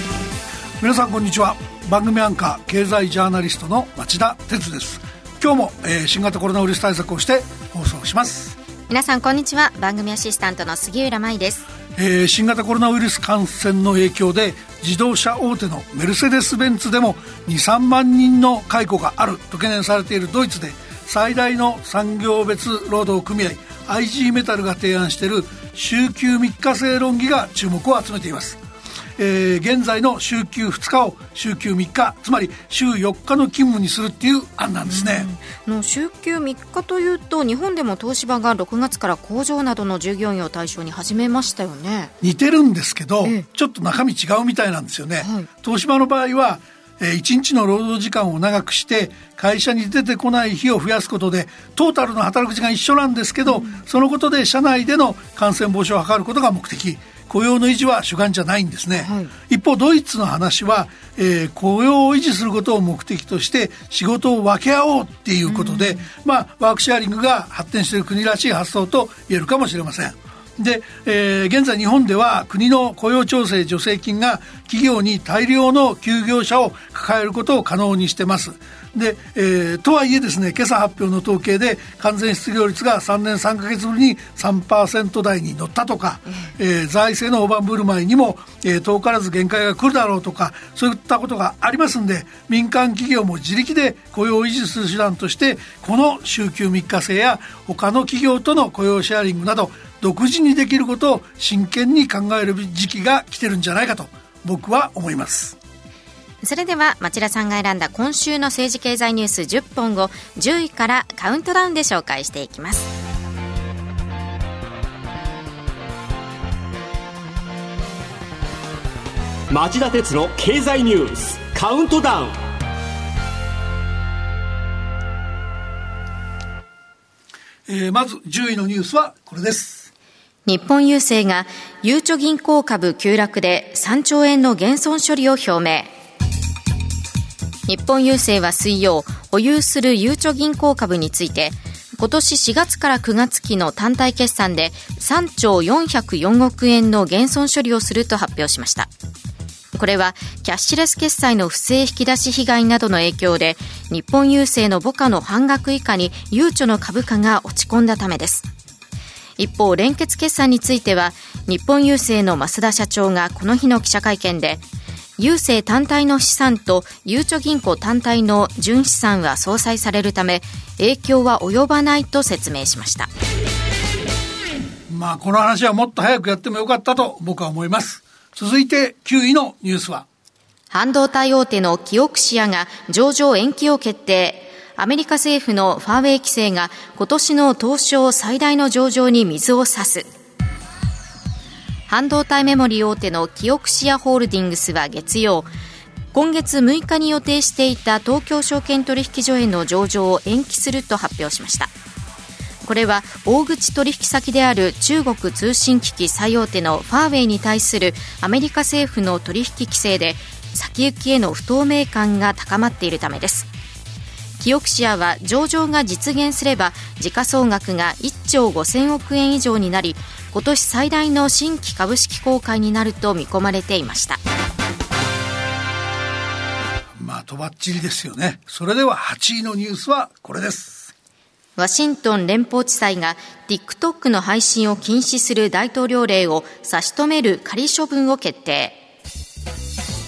皆さんこんにちは。番組アンカー経済ジャーナリストの町田鉄です。今日も、えー、新型コロナウイルス対策をして放送します。皆さんこんにちは。番組アシスタントの杉浦舞です。えー、新型コロナウイルス感染の影響で自動車大手のメルセデス・ベンツでも23万人の解雇があると懸念されているドイツで最大の産業別労働組合 IG メタルが提案している週休3日制論議が注目を集めています。えー、現在の週休2日を週休3日つまり週4日の勤務にするっていう案なんですね、の週休3日というと日本でも東芝が6月から工場などの従業員を対象に始めましたよね。似てるんですけど、ちょっと中身違うみたいなんですよね、はい、東芝の場合はえ1日の労働時間を長くして会社に出てこない日を増やすことでトータルの働く時間一緒なんですけど、うん、そのことで社内での感染防止を図ることが目的。雇用の維持は主眼じゃないんですね、はい、一方ドイツの話は、えー、雇用を維持することを目的として仕事を分け合おうっていうことで、うん、まあワークシェアリングが発展している国らしい発想と言えるかもしれませんで、えー、現在日本では国の雇用調整助成金が企業に大量の休業者を抱えることを可能にしてます。で、えー、とはいえですね今朝発表の統計で完全失業率が3年3か月ぶりに3%台に乗ったとか、えー、財政の大盤振る舞いにも、えー、遠からず限界が来るだろうとかそういったことがありますんで民間企業も自力で雇用を維持する手段としてこの週休3日制や他の企業との雇用シェアリングなど独自にできることを真剣に考える時期が来てるんじゃないかと僕は思います。それでは町田さんが選んだ今週の政治経済ニュース10本を10位からカウントダウンで紹介していきます。町田鉄の経済ニュースカウントダウン。えー、まず10位のニュースはこれです日本郵政がゆうちょ銀行株急落で3兆円の減損処理を表明日本郵政は水曜、保有するゆうちょ銀行株について、今年4月から9月期の単体決算で3兆404億円の減損処理をすると発表しました。これはキャッシュレス決済の不正引き出し被害などの影響で日本郵政の母価の半額以下にゆうちょの株価が落ち込んだためです。一方、連結決算については日本郵政の増田社長がこの日の記者会見で郵政単体の資産とゆうちょ銀行単体の純資産は相殺されるため影響は及ばないと説明しました。まあこの話はもっと早くやってもよかったと僕は思います。続いて9位のニュースは。半導体大手のキオクシアが上場延期を決定アメリカ政府のファーウェイ規制が今年の東証最大の上場に水を差す。半導体メモリー大手のキオクシアホールディングスは月曜今月6日に予定していた東京証券取引所への上場を延期すると発表しました。これは大口取引先である中国通信機器最大手のファーウェイに対するアメリカ政府の取引規制で先行きへの不透明感が高まっているためです。キオクシアは上場が実現すれば時価総額が1兆5000億円以上になり今年最大の新規株式公開になると見込まれていました。まあとばっちりですよね。それでは8位のニュースはこれです。ワシントン連邦地裁が TikTok の配信を禁止する大統領令を差し止める仮処分を決定